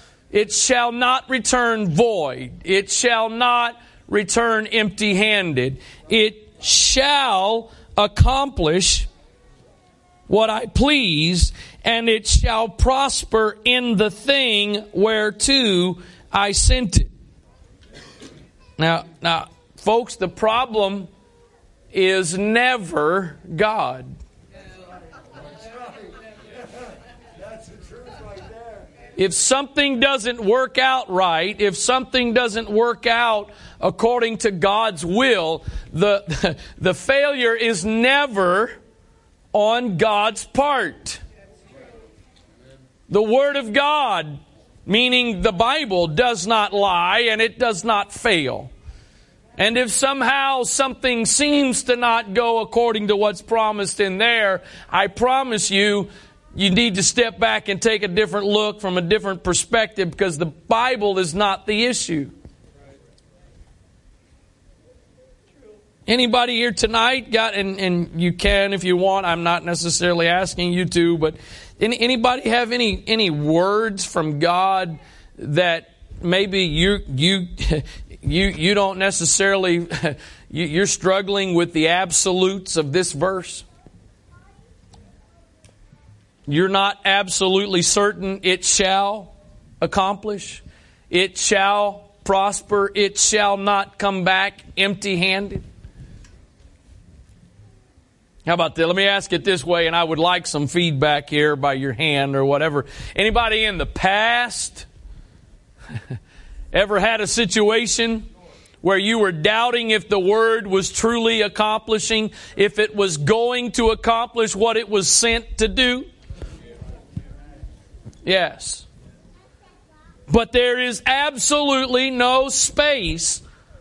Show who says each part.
Speaker 1: It shall not return void. It shall not return empty handed. It shall accomplish what I please, and it shall prosper in the thing whereto I sent it. Now, now, folks, the problem is never God. If something doesn't work out right, if something doesn't work out according to God's will, the, the failure is never on God's part. The Word of God, meaning the Bible, does not lie and it does not fail. And if somehow something seems to not go according to what's promised in there, I promise you, you need to step back and take a different look from a different perspective because the Bible is not the issue. Anybody here tonight got, and, and you can if you want, I'm not necessarily asking you to, but any, anybody have any, any words from God that maybe you, you, you, you don't necessarily, you're struggling with the absolutes of this verse? You're not absolutely certain it shall accomplish, it shall prosper, it shall not come back empty handed. How about that? Let me ask it this way, and I would like some feedback here by your hand or whatever. Anybody in the past ever had a situation where you were doubting if the word was truly accomplishing, if it was going to accomplish what it was sent to do? Yes. But there is absolutely no space